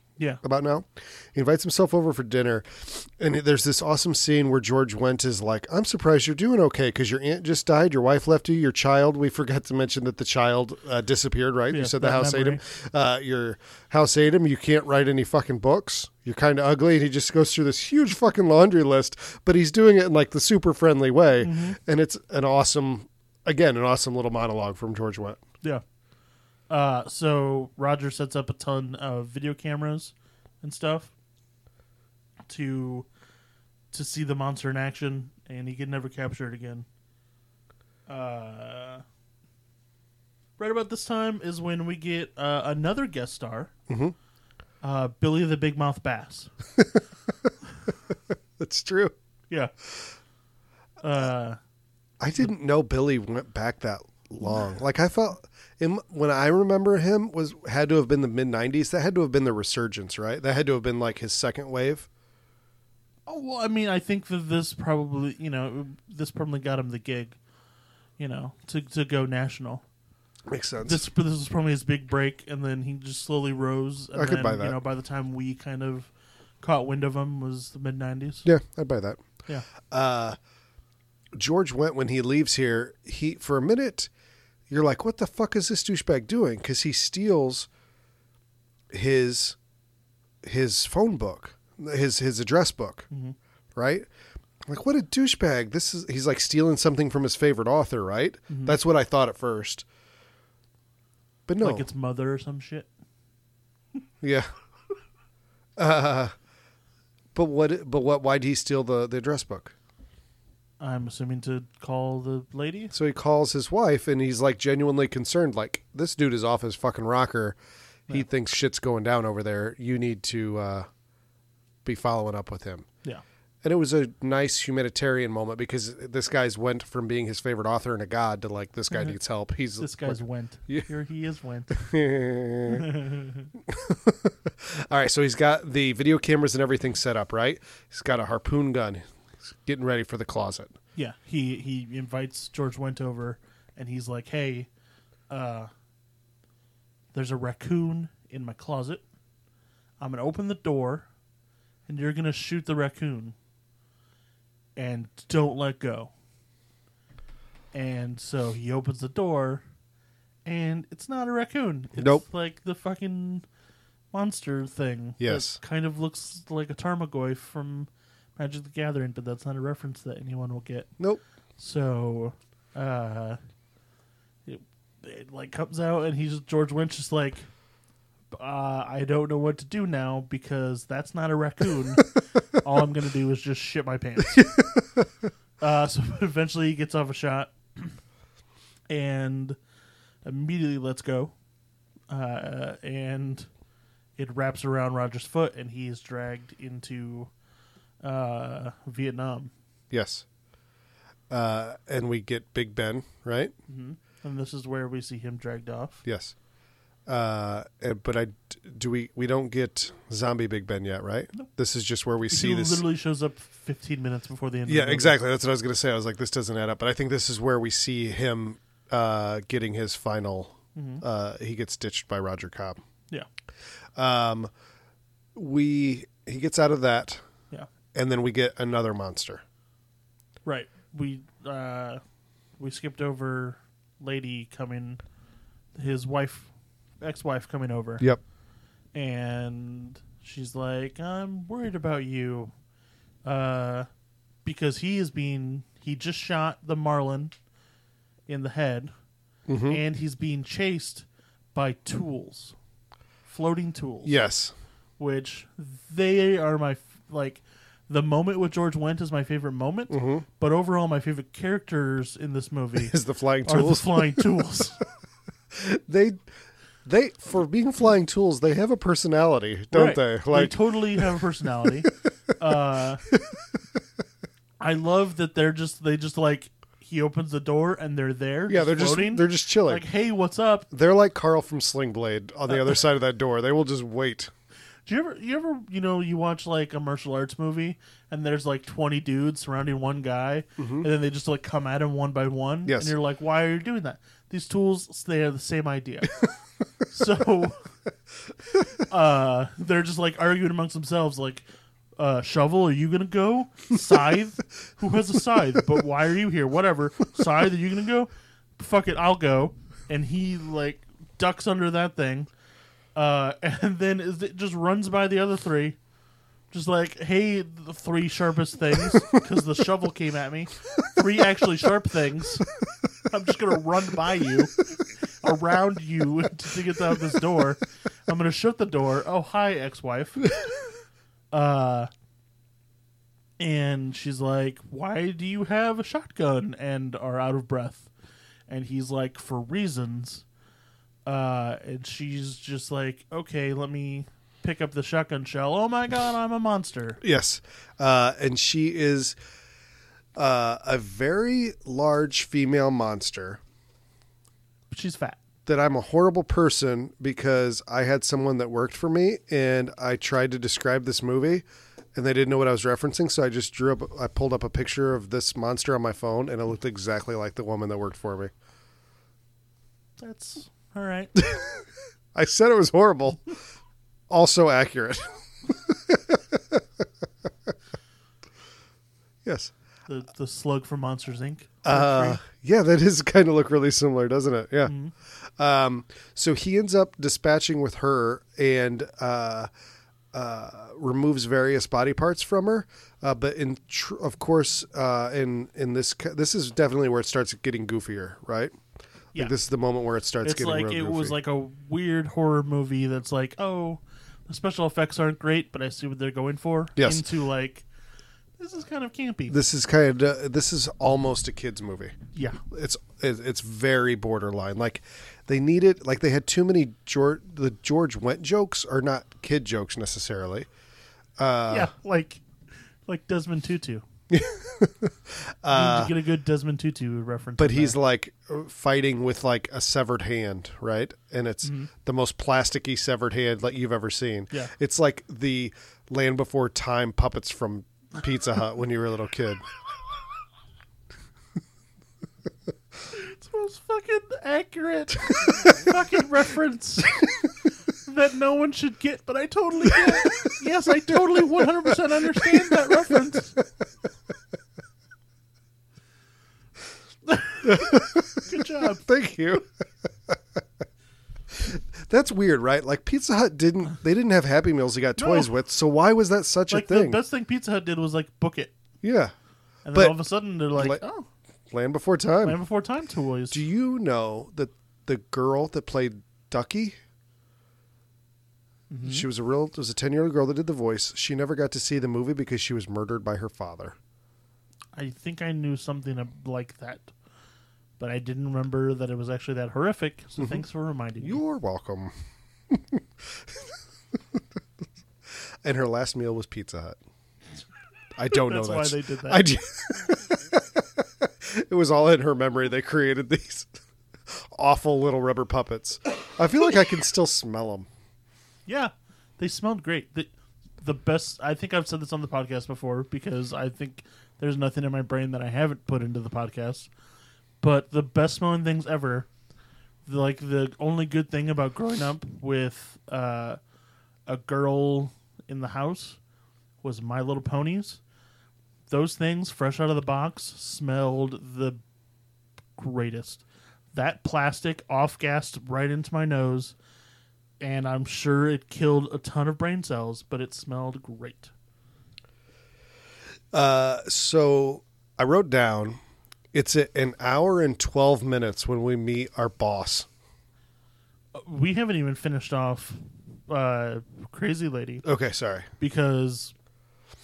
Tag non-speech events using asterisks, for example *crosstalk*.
Yeah, about now. He invites himself over for dinner, and there's this awesome scene where George Wendt is like, "I'm surprised you're doing okay because your aunt just died, your wife left you, your child. We forgot to mention that the child uh, disappeared. Right? Yeah, you said the that house ate memory. him. Uh, your house ate him. You can't write any fucking books. You're kind of ugly." And he just goes through this huge fucking laundry list, but he's doing it in like the super friendly way, Mm-hmm. and it's an awesome, again, an awesome little monologue from George Wendt. yeah. Uh, so Roger sets up a ton of video cameras and stuff to to see the monster in action, and he could never capture it again. Uh, right about this time is when we get uh, another guest star, Mhm. uh, Billy the Big Mouth Bass. That's true. Yeah. Uh, I didn't know Billy went back that long. Like I felt him when I remember him was had to have been the mid '90s. That had to have been the resurgence, right? That had to have been like his second wave. oh, well, I mean, I think that this probably, you know, this probably got him the gig, you know, to, to go national. Makes sense. This but this was probably his big break, and then he just slowly rose. And I could then, buy that. You know, by the time we kind of caught wind of him was the mid '90s. yeah, I'd buy that. Uh, Yeah. George went when he leaves here. He for a minute, you're like, what the fuck is this douchebag doing? Because he steals his his phone book, his his address book, Mm-hmm. right? Like what a douchebag! This is he's like stealing something from his favorite author, right? Mm-hmm. That's what I thought at first. But no, Like its mother or some shit. yeah. *laughs* Uh, but what? But what? Why did he steal the the address book? I'm assuming to call the lady. So he calls his wife and he's like genuinely concerned, like, this dude is off his fucking rocker. he thinks shit's going down over there. You need to uh, be following up with him. Yeah. And it was a nice humanitarian moment because this guy's went from being his favorite author and a god to like this guy needs help. He's Uh-huh. *laughs* This guy's went. Yeah. Here he is went. all right, so he's got the video cameras and everything set up, right? He's got a harpoon gun. He's getting ready for the closet. Yeah, he he invites George Went over, and he's like, "Hey, uh, there's a raccoon in my closet. I'm gonna open the door, and you're gonna shoot the raccoon, and don't let go." And so he opens the door, and it's not a raccoon. It's Nope. like the fucking monster thing. that Yes. kind of looks like a Tarmogoyf from Magic the Gathering, but that's not a reference that anyone will get. Nope. So, uh, it, it like comes out, and he's George Lynch just like, uh, I don't know what to do now because that's not a raccoon. All I'm gonna do is just shit my pants. uh, so *laughs* eventually he gets off a shot, and immediately lets go, uh, and it wraps around Roger's foot, and he is dragged into uh, Vietnam. Yes. Uh, and we get Big Ben, right? Mm-hmm. And this is where we see him dragged off. Yes. Uh, and- but I do we we don't get zombie Big Ben yet, right? This is just where we see he this. literally shows up 15 minutes before the end. Yeah, of the movie. exactly. That's what I was gonna say. I was like, this doesn't add up, but I think this is where we see him uh, getting his final. Uh, he gets ditched by Roger Cobb. Yeah, um, we he gets out of that, yeah, and then we get another monster. right. We uh, we skipped over lady coming, his wife, ex-wife coming over, Yep. and she's like, "I'm worried about you," uh, because he is being he just shot the marlin in the head, Mm-hmm. and he's being chased by tools, floating tools. Yes. which they are my f- like the moment with George Wendt is my favorite moment, Mm-hmm. but overall my favorite characters in *laughs* this movie Is the flying are the tools flying tools. they they for being flying tools they have a personality, *laughs* don't Right. they? Like totally have *laughs* a personality. uh, I love that they're just they just like he opens the door and they're there. yeah, they're just floating. they're just chilling. like, Uh, hey, what's up? they're like Carl from Sling Blade on the other side of that door. They will just wait. Do you ever, you ever, you know, you watch like a martial arts movie, and there's like twenty dudes surrounding one guy, and then they just like come at him one by one. Yes. and you're like, why are you doing that? These tools, they are the same idea. so, uh, they're just like arguing amongst themselves, like, uh, shovel, are you gonna go? Scythe, who has a scythe? But why are you here? Whatever. Scythe, are you gonna go? Fuck it, I'll go. And he like ducks under that thing uh, *laughs* and then is it just runs by the other three, just like, "Hey, the three sharpest things," because the shovel came at me. Three actually sharp things. I'm just gonna run by you, around you *laughs* to, to get out this door. I'm gonna shut the door. Oh, hi, ex-wife. Uh, and she's like, "Why do you have a shotgun and are out of breath?" And he's like, "For reasons." uh, and she's just like, "Okay, let me pick up the shotgun shell." Oh my god, I'm a monster! Yes. Uh, and she is uh, a very large female monster. She's fat. that I'm a horrible person because I had someone that worked for me and I tried to describe this movie and they didn't know what I was referencing. So I just drew up, I pulled up a picture of this monster on my phone and it looked exactly like the woman that worked for me. That's all *laughs* right. I said it was horrible, *laughs* also accurate. *laughs* yes. the the slug from Monsters Inc. Uh, yeah, that is *laughs* kind of look really similar, doesn't it? Yeah. Mm-hmm. Um, so he ends up dispatching with her and uh, uh, removes various body parts from her. Uh, but in tr- of course, uh, in in this ca- this is definitely where it starts getting goofier, right? Yeah. Like this is the moment where it starts it's getting like real it goofy. was like a weird horror movie that's like, oh, the special effects aren't great, but I see what they're going for. Yes. Into like, this is kind of campy. this is kind of this is almost a kids movie. yeah. It's it, it's very borderline. Like they needed, like they had too many George the George Went jokes are not kid jokes necessarily. uh, yeah, like like Desmond *laughs* Tutu. you need to get a good Desmond Tutu reference. But in he's there. like fighting with like a severed hand, right? And it's the most plasticky severed hand that you've ever seen. Mm-hmm. Yeah. It's like the Land Before Time puppets from Pizza Hut when you were a little kid. *laughs* it's the most fucking *laughs* accurate fucking reference that no one should get, but I totally get. it. Yes, I totally one hundred percent understand that reference. good job. Thank you. *laughs* That's weird, right? Like Pizza Hut didn't they didn't have Happy Meals they got No. toys with, so why was that such Like a thing? the best thing Pizza Hut did was like book it, yeah. and then But- all of a sudden they're like, Like- oh, Land Before Time. Land Before Time toys. Do you know that the girl that played Ducky? Mm-hmm. She was a real it was a 10-year-old girl that did the voice. She never got to see the movie because she was murdered by her father. I think I knew something ab- like that, but I didn't remember that it was actually that horrific. So Mm-hmm. thanks for reminding me. You're welcome. *laughs* and her last meal was Pizza Hut. I *laughs* don't That's know why that's they did that. I ju- *laughs* it was all in her memory. They created these *laughs* awful little rubber puppets. I feel like I can still smell them. Yeah, they smelled great. The, the best. I think I've said this on the podcast before because I think there's nothing in my brain that I haven't put into the podcast. But the best smelling things ever. the- Like the only good thing about growing up with uh, a girl in the house was My Little Ponies. Those things, fresh out of the box, smelled the greatest. That plastic off gassed right into my nose and I'm sure it killed a ton of brain cells, but it smelled great. Uh, so I wrote down it's at an hour and 12 minutes when we meet our boss. We haven't even finished off uh, Crazy Lady Okay, sorry. because